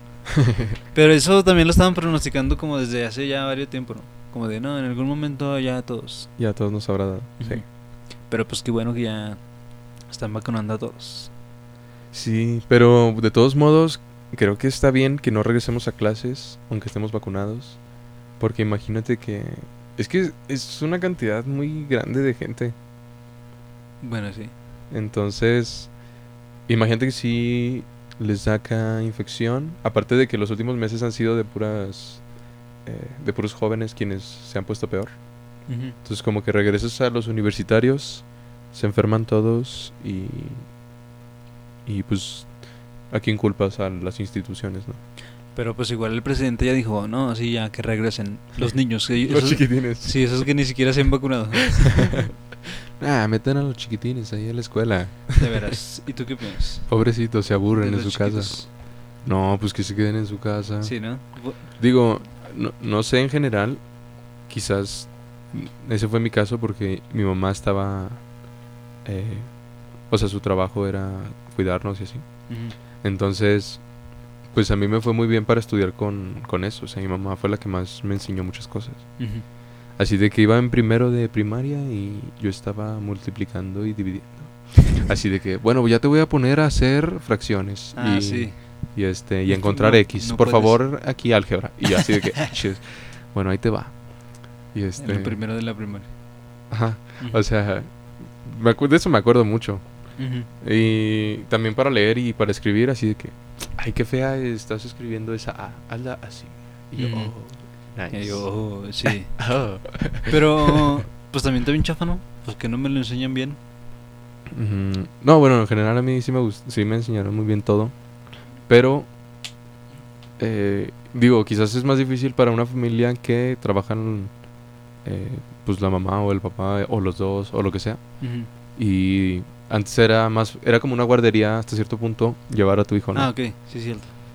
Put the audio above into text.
Pero eso también lo estaban pronosticando como desde hace ya varios tiempo, ¿no? Como de, no, en algún momento ya a todos. Ya a todos nos habrá dado. Sí. Ujú. Pero pues qué bueno que ya están vacunando a todos. Sí, pero de todos modos, creo que está bien que no regresemos a clases, aunque estemos vacunados. Porque imagínate que. Es que es una cantidad muy grande de gente. Bueno, sí. Entonces, Imagínate que sí les saca infección. Aparte de que los últimos meses han sido de puras. eh, de puros jóvenes quienes se han puesto peor. Ujú. Entonces, como que regresas a los universitarios, se enferman todos y. y pues. ¿A quién culpas? A las instituciones, ¿no? Pero pues igual el presidente ya dijo, no, sí, ya que regresen los niños. que Los esos- chiquitines. sí, esos que ni siquiera se han vacunado. Ah, meten a los chiquitines ahí a la escuela. De veras. ¿Y tú qué piensas? Pobrecitos, se aburren De en su los casa. chiquitos. No, pues que se queden en su casa. Sí, ¿no? Bu- Digo, no, no sé en general, quizás mm, ese fue mi caso porque mi mamá estaba, eh, o sea, su trabajo era cuidarnos y así. ujú. Entonces, pues a mí me fue muy bien para estudiar con, con eso. O sea, mi mamá fue la que más me enseñó muchas cosas. Ujú. Así de que iba en primero de primaria y yo estaba multiplicando y dividiendo. Así de que, bueno, ya te voy a poner a hacer fracciones. Ah, y, sí. y este y No, encontrar no, x no por puedes. favor aquí álgebra y yo así de que "Chis". bueno ahí te va y En el este primero de la primaria. ajá Ujú. o sea me acu- de eso me acuerdo mucho Ujú. y también para leer y para escribir así de que ay qué fea estás escribiendo esa a hazla así y yo Ujú. "Oh, Y nice". yo, oh, sí. Oh. Pero, pues también está bien chafa, ¿no? Pues que no me lo enseñan bien. Ujú. no bueno en general a mí sí me gust- sí me enseñaron muy bien todo pero eh, digo, quizás es más difícil para una familia que trabajan eh, pues la mamá o el papá eh, o los dos o lo que sea. Ujú. Y antes era más era como una guardería hasta cierto punto llevar a tu hijo, ¿no? Ah, ok, sí, cierto.